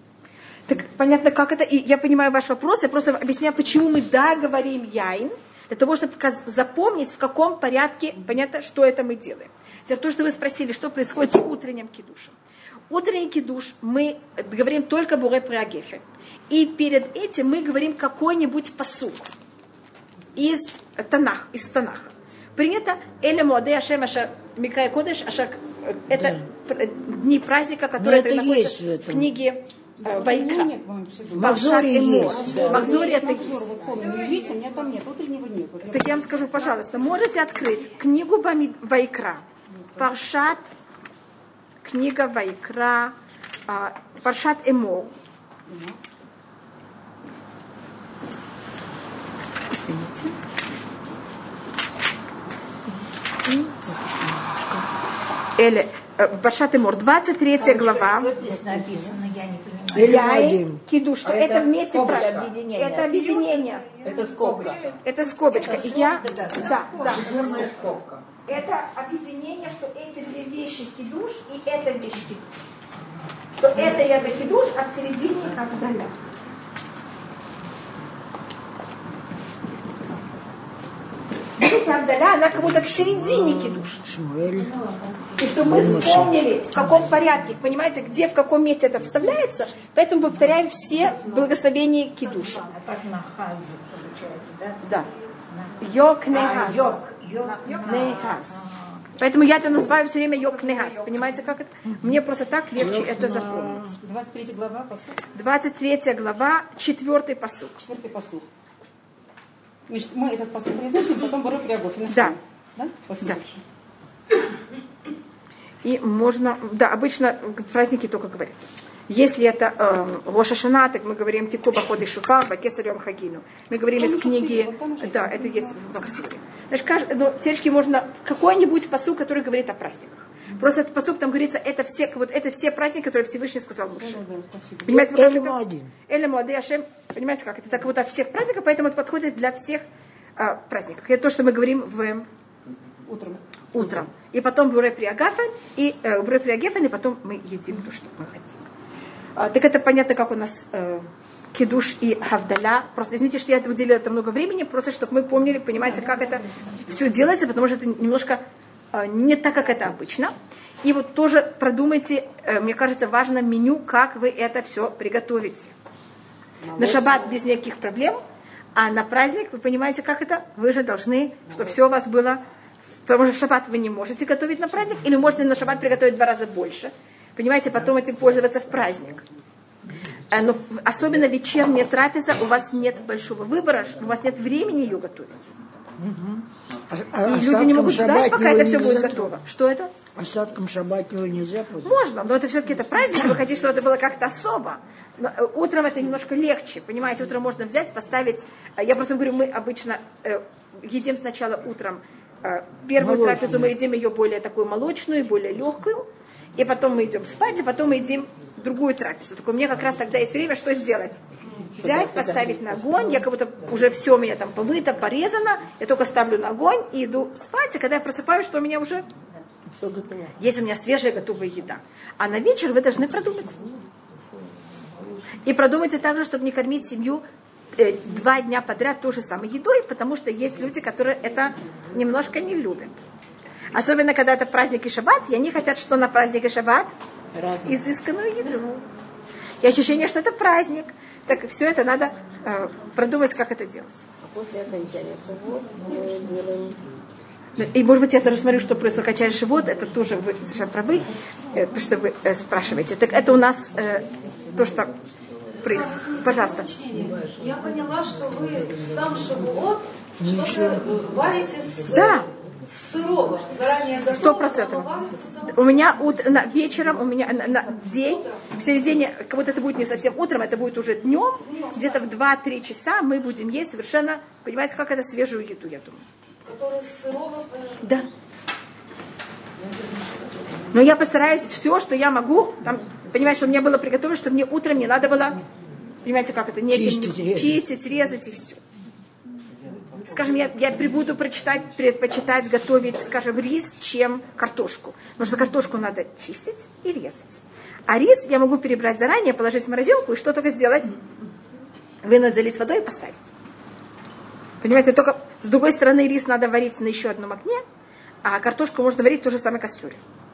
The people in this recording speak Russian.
Так понятно, как это, и я понимаю ваш вопрос, я просто объясняю, почему мы да говорим яин, для того, чтобы запомнить, в каком порядке, понятно, что это мы делаем. Теперь то, что вы спросили, что происходит с утренним кидушем. Утренний кидуш мы говорим только буре приагефе. И перед этим мы говорим какой-нибудь посук из Танах, из Танаха. Принято Эля Муаде Ашем Ашар Микрай Кодеш Ашар э, это пр- дни праздника, которые находятся в книге э, Вайкра. Нет, В Махзоре есть, да. В Махзоре это есть. вот помню, вы видите, у меня там нет, утреннего нет. Вот я Так я вам скажу, пожалуйста, можете открыть книгу Вайкра, Паршат, книга Вайкра, а, Паршат Эмор. Извините. Извините. Или э, Паршат Эмор, 23 глава. Здесь написано, я не понимаю. Муадим. Кидуш, что А это, это вместе скобочка. про- Объединение. Это объединение. это скобочка. Это скобочка. И я, да, да. Фигурная скобка. Это объединение, что эти две вещи кидуш и эта вещь кидуш. Что это и это кидуш, а в середине Авдаля. Видите, Авдаля, она как будто в середине кидуш. И чтобы мы вспомнили, в каком порядке, понимаете, где, в каком месте это вставляется, поэтому повторяем все благословения кидуша. Да? Йок А, нехас. Нехас. Поэтому я это называю все время йог нехас. Понимаете, как это? Мне просто так легче это запомнить. 23 глава, посуд, 23 глава, 4 посуд. 4 посуд. Значит, мы этот посуд произносим, потом Бару Приагофин. Да. Да? Да. И можно, да, обычно праздники только говорят. Если это э, Рошашана, так мы говорим Тику Баходы Шуфа, Бакесарем Хагину. Мы говорим из книги, да, это есть в Баксуре. Значит, кажд- ну, теоретически можно какой-нибудь посуд, который говорит о праздниках. Просто этот посуд, там говорится, это все, вот это все праздники, которые Всевышний сказал Муше. Понимаете, как Эль это? Муадим. Эля Муаде Ашем, понимаете, как это? Так вот о всех праздниках, поэтому это подходит для всех а, праздников. Это то, что мы говорим в Утром. утром. И потом Буре Приагафен, и э, Буре Приагефен, и потом мы едим то, что мы хотим. А, так это понятно, как у нас э, кидуш и хавдаля. Просто извините, что я это уделила это много времени, просто чтобы мы помнили, понимаете, как это все делается, потому что это немножко э, не так, как это обычно. И вот тоже продумайте, э, мне кажется, важно меню, как вы это все приготовите. На шаббат без никаких проблем, а на праздник, вы понимаете, как это? Вы же должны, чтобы все у вас было Потому что в шаббат вы не можете готовить на праздник, или можете на шаббат приготовить в два раза больше. Понимаете, потом этим пользоваться в праздник. Э, Но особенно вечерняя трапеза, у вас нет большого выбора, у вас нет времени ее готовить. А И люди не могут ждать, пока это все будет готово. Что это? Остатком шабатнего нельзя пользоваться. Можно, но это все-таки это праздник, вы хотите, чтобы это было как-то особо. Но, э, утром это немножко легче, понимаете, утром можно взять, поставить. э, Я просто говорю, мы обычно э, едим сначала утром первую Молочную. трапезу, мы едим ее более такую молочную, более легкую, и потом мы идем спать, и потом мы едим другую трапезу. Так у меня как раз тогда есть время, что сделать? Взять, поставить на огонь, я как будто уже все у меня там помыто, порезано, я только ставлю на огонь и иду спать, и когда я просыпаюсь, что у меня уже есть у меня свежая готовая еда. А на вечер вы должны продумать. И продумайте также, чтобы не кормить семью э, два дня подряд той же самой едой, потому что есть люди, которые это немножко не любят. Особенно, когда это праздник и шаббат, и они хотят, что на праздник и шаббат изысканную еду. И ощущение, что это праздник. Так все это надо э, продумать, как это делать. После окончания шавот мы делаем И, может быть, я тоже смотрю, что происходит качаешь живот, это тоже вы совершенно правы, э, то, что вы э, спрашиваете. Так это у нас э, то, что происходит. Пожалуйста. Я поняла, что вы сам шавуот что-то э, варите с... Да, сырого, заранее Сто процентов. У меня ут- на, вечером, у меня на, на день, в середине, как будто это будет не совсем утром, это будет уже днем, где-то в 2-3 часа мы будем есть совершенно, понимаете, как это свежую еду, я думаю. Которое сырого, Да. Но я постараюсь все, что я могу, там, понимаете, что у меня было приготовлено, чтобы мне утром не надо было, понимаете, как это, не этим- Чистить, резать. чистить, резать и все. Скажем, я, я прибуду прочитать, предпочитать готовить, скажем, рис, чем картошку. Потому что картошку надо чистить и резать. А рис я могу перебрать заранее, положить в морозилку и что только сделать? Вынуть, залить водой и поставить. Понимаете, только с другой стороны рис надо варить на еще одном огне, а картошку можно варить в той же самой кастрюле.